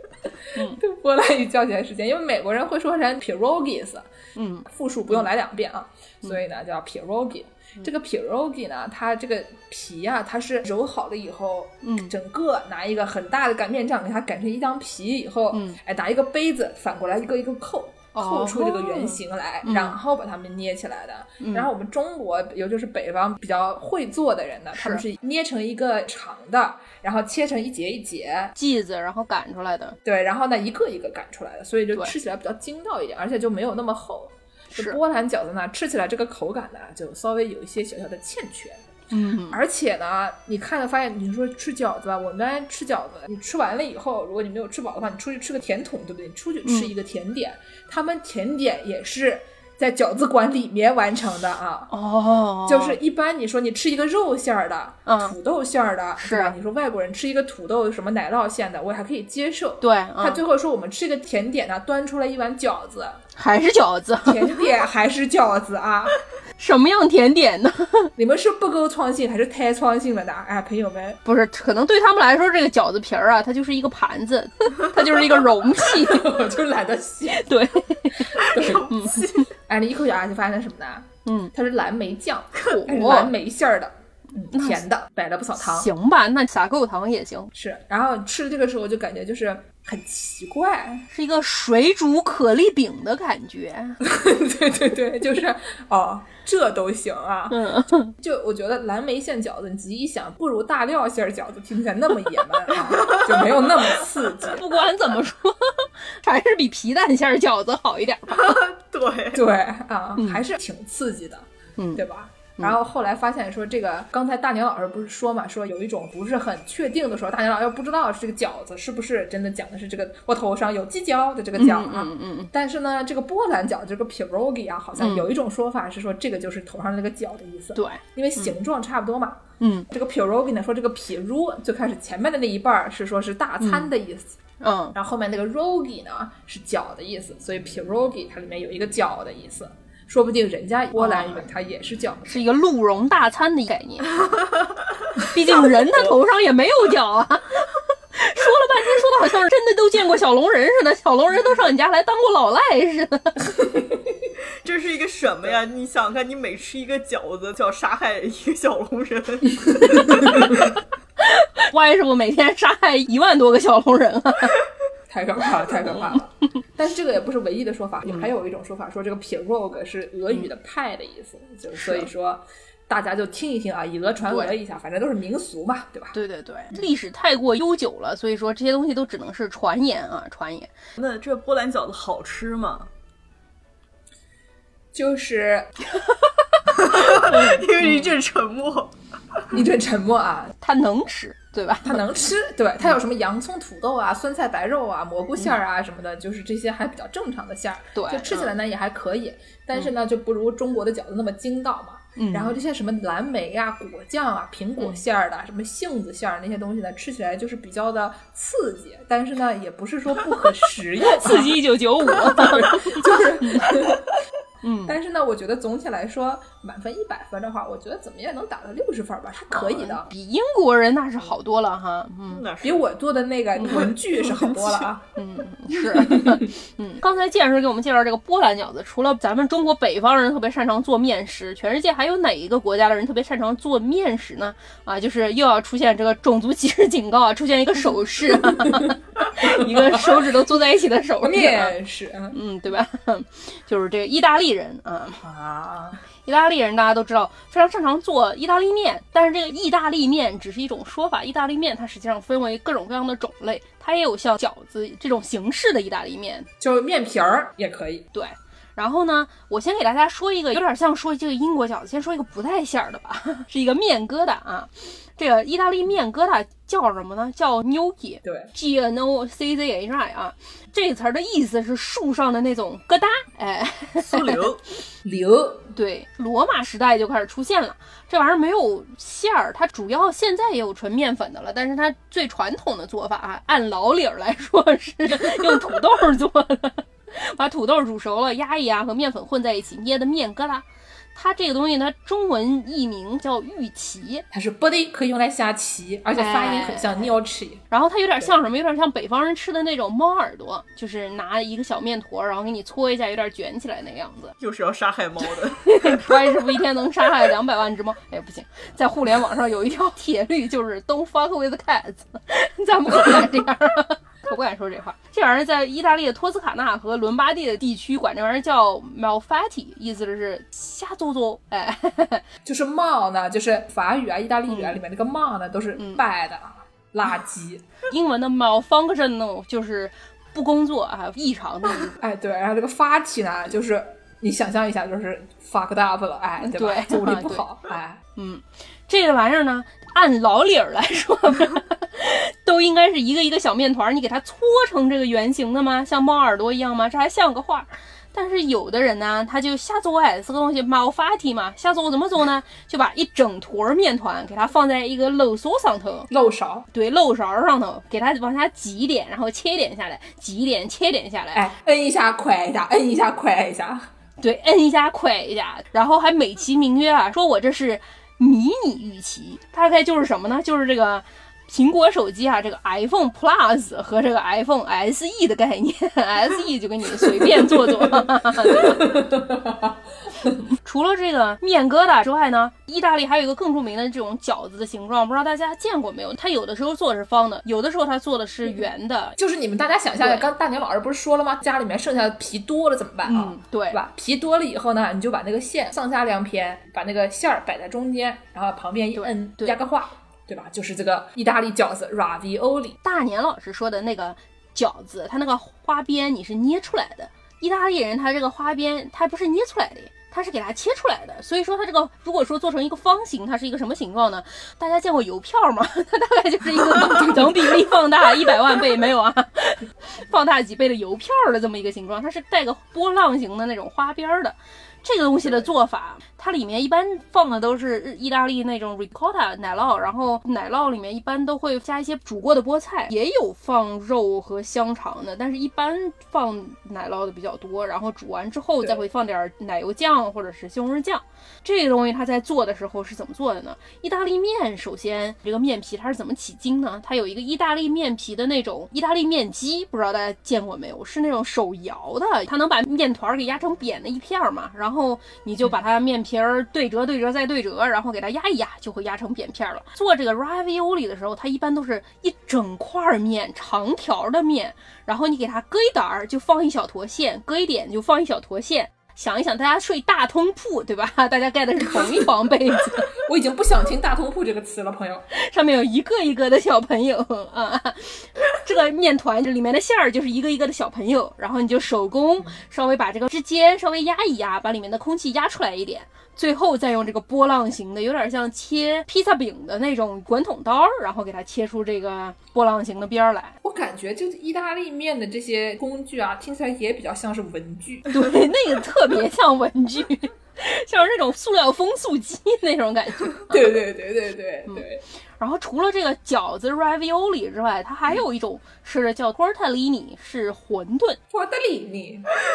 对 波兰语教学时间，因为美国人会说成 pierogies， 嗯，复数不用来两遍啊，所以呢叫 pierogi。这嗯个 pierogi 呢，它这个皮啊，它是揉好了以后，嗯整个拿一个很大的擀面杖给它擀成一张皮以后，嗯哎，拿一个杯子反过来一个一个扣。哦扣出这个圆形来，嗯然后把它们捏起来的。嗯然后我们中国，尤其是北方比较会做的人呢，他们是是捏成一个长的，然后切成一节一节，剂子然后擀出来的，对，然后呢一个一个擀出来的，所以就对吃起来比较筋道一点，而且就没有那么厚。就是波兰饺子呢，吃起来这个口感呢，就稍微有一些小小的欠缺。嗯，而且呢，你看了发现，你说吃饺子吧，我们刚才吃饺子，你吃完了以后，如果你没有吃饱的话，你出去吃个甜筒，对不对？你出去嗯吃一个甜点，他们甜点也是在饺子馆里面完成的啊。哦，就是一般你说你吃一个肉馅儿的、嗯土豆馅儿的，是对吧？你说外国人吃一个土豆什么奶酪馅的，我还可以接受。对，他嗯，最后说我们吃一个甜点呢，端出来一碗饺子， 还是饺子， 甜点还是饺子啊？什么样甜点呢？你们是不够创新还是太创新了呢？哎，朋友们， 不是，可能对他们来说，这个饺子皮儿啊，它就是一个盘子，它就是一个容器。 我就懒得写。对，哎，你一口咬下去发现是什么呢？嗯，它是蓝莓酱， 它是蓝我莓馅儿的，嗯，甜的，摆了不少糖。行吧，那撒够糖也行，是，然后吃的这个时候就感觉就是很奇怪，是一个水煮可丽饼的感觉。 对对对，就是哦，这都行啊。嗯，就我觉得蓝莓馅饺子，你仔细一想，不如大料馅饺子听起来那么野蛮啊， 就没有那么刺激。不管怎么说，还是比皮蛋馅儿饺子好一点吧。对，对啊，还是挺刺激的，嗯对吧？然后后来发现说，这个刚才大年老师不是说嘛，说有一种不是很确定的时候，大年老师不知道这个饺子是不是真的讲的是这个我头上有犄角的这个角啊。嗯嗯嗯，但是呢，这个波兰饺这个 pierogi 啊，好像有一种说法是说这个就是头上那个角的意思，对，因为形状差不多嘛。嗯这个 pierogi 呢，说这个 pier 最开始前面的那一半儿是说是大餐的意思，嗯，然后后面那个 rogi 呢是脚的意思，所以 pierogi 它里面有一个脚的意思，说不定人家波兰语它也是脚。是一个鹿茸大餐的概念。毕 竟人他头上也没有角啊。 说了半天，说的好像真的都见过小龙人似的，小龙人都上你家来当过老赖似的。这是一个什么呀？你想想看，你每吃一个饺子就要杀害一个小龙人， Y 师傅每天杀害一万多个小龙人啊！太可怕了，太可怕了。但是这个也不是唯一的说法，还有一种说法说这个 pierog 是俄语的派的意思，就是所以说大家就听一听啊，以讹传讹一下，反正都是民俗嘛，对吧？ 对对对，历史太过悠久了，所以说这些东西都只能是传言啊，传言。那这波兰饺子好吃吗？ 就是因为一阵沉默，一阵沉默啊，它能吃，对吧？它能吃，对，它嗯有什么洋葱、土豆啊、酸菜白肉啊、蘑菇馅儿啊什么的，就是这些还比较正常的馅儿，对嗯就 吃起来呢也还可以，但是呢就不如中国的饺子那么筋道嘛。嗯然后这些什么蓝莓啊、果酱啊、苹果馅儿的、什么杏子馅儿那些东西呢，吃起来就是比较的刺激，但是呢也不是说不可食用、 刺激一九九五， 就是，嗯，但是呢，我觉得总体来说，满分一百分的话，我觉得怎么也能打到六十分吧，还可以的。嗯比英国人那是好多了哈。嗯那是比我做的那个文具是好多了啊！嗯， 是，嗯。刚才建师给我们介绍这个波兰饺子，除了咱们中国北方人特别擅长做面食，全世界还有哪一个国家的人特别擅长做面食呢？啊，就是又要出现这个种族歧视警告啊，出现一个手势。 一个手指头坐在一起的手 指，面是啊嗯，对吧？ 就是这个意大利人啊，啊，意大利人大家都知道非常擅长做意大利面，但是这个意大利面只是一种说法，意大利面它实际上分为各种各样的种类，它也有像饺子这种形式的意大利面，就面皮儿也可以。对。然后呢，我先给大家说一个有点像说这个英国饺子，先说一个不带馅儿的吧， 是一个面疙瘩啊。这个意大利面疙瘩叫什么呢？叫 gnocchi。对， G N O C Z H I 啊，这个词儿的意思是树上的那种疙瘩，哎，苏流，零对，罗马时代就开始出现了。这玩意儿没有馅儿，它主要现在也有纯面粉的了，但是它最传统的做法啊，按老理儿来说是用土豆儿做的，把土豆儿煮熟了压一压，和面粉混在一起捏的面疙瘩。它这个东西，它中文译名叫玉琪，它是 body 可以用来下棋，而且发音很像 n i o c h i 然后它有点像什么？有点像北方人吃的那种猫耳朵，就是拿一个小面坨儿，然后给你搓一下，有点卷起来那个样子。又是要杀害猫的，关师傅一天能杀害两百万只猫，哎不行，在互联网上有一条铁律就是 don't fuck with cats，咱 们不敢这样。可不敢说这话，这玩意儿在意大利的托斯卡纳和伦巴第的地区管这玩意儿叫 malfatti，意思是瞎诌诌。哎，就是帽呢，就是法语啊、意大利语啊里面那个帽呢，都是 bad 啊垃圾。英文的 malfunction 就是不工作啊，异常的意思。哎，对，然后这个发起呢，就是你想象一下，就是 fucked up 了，哎，对吧？对做力不好，哎，嗯，这个玩意儿呢，按老理儿来说， 都应该是一个一个小面团儿，你给它搓成这个圆形的吗？像猫耳朵一样吗？这还像个话儿。但是有的人呢，他就瞎做哎，这个东西毛发体嘛，瞎做怎么做呢？就把一整坨儿面团给它放在一个漏勺上头，漏勺，对，漏勺上头，给它往下挤一点，然后切一点下来，挤一点，切一点下来，哎，摁一下，快一下，摁一下，快一下。对，摁一下，快一下，然后还美其名曰啊，说我这是迷你预期，大概就是什么呢？就是这个苹果手机啊，这个 iPhone Plus 和这个 iPhone SE 的概念，SE 就给你随便做做。除了这个面疙瘩之外呢，意大利还有一个更著名的这种饺子的形状，不知道大家见过没有？它有的时候做的是方的，有的时候它做的是圆的。就是你们大家想象一下，对刚大牛老师不是说了吗？家里面剩下的皮多了怎么办啊？嗯，对对，吧？皮多了以后呢，你就把那个线上下两偏，把那个馅儿摆在中间，然后旁边一摁对对压个画，对吧？就是这个意大利饺子 ravioli。大年老师说的那个饺子，它那个花边你是捏出来的。意大利人他这个花边，他不是捏出来的，他是给它切出来的。所以说他这个如果说做成一个方形，它是一个什么形状呢？大家见过邮票吗？ 它大概就是一个等比例放大一百万倍没有啊，放大几倍的邮票的这么一个形状，它是带个波浪形的那种花边儿的。这个东西的做法，它里面一般放的都是意大利那种 ricotta 奶酪，然后奶酪里面一般都会加一些煮过的菠菜，也有放肉和香肠的，但是一般放奶酪的比较多，然后煮完之后对再会放点奶油酱或者是西红柿酱。这个东西它在做的时候是怎么做的呢？意大利面首先这个面皮它是怎么起筋呢？它有一个意大利面皮的那种意大利面机，不知道大家见过没有？是那种手摇的，它能把面团儿给压成扁的一片儿嘛，然后你就把它面皮儿对折、对折再对折，然后给它压一压，就会压成扁片儿了。做这个 ravioli 的时候，它一般都是一整块儿面长条的面，然后你给它搁一点儿就放一小坨馅，搁一点就放一小坨馅。想一想，大家睡大通铺对吧？ 大家盖的是同一床被子，我已经不想听“大通铺”这个词了，朋友。上面有一个一个的小朋友 啊，这个面团里面的馅儿就是一个一个的小朋友，然后你就手工稍微把这个之间稍微压一压，把里面的空气压出来一点，最后再用这个波浪形的，有点像切披萨饼的那种滚筒刀，然后给它切出这个波浪形的边儿来。我感觉就是意大利面的这些工具啊，听起来也比较像是文具。对，那个特别像文具， 像是那种塑料风速机那种感觉。 对对对对对对，然后除了这个饺子 ravioli 之外，它还有一种吃的叫 tortellini，是馄饨。波德里尼，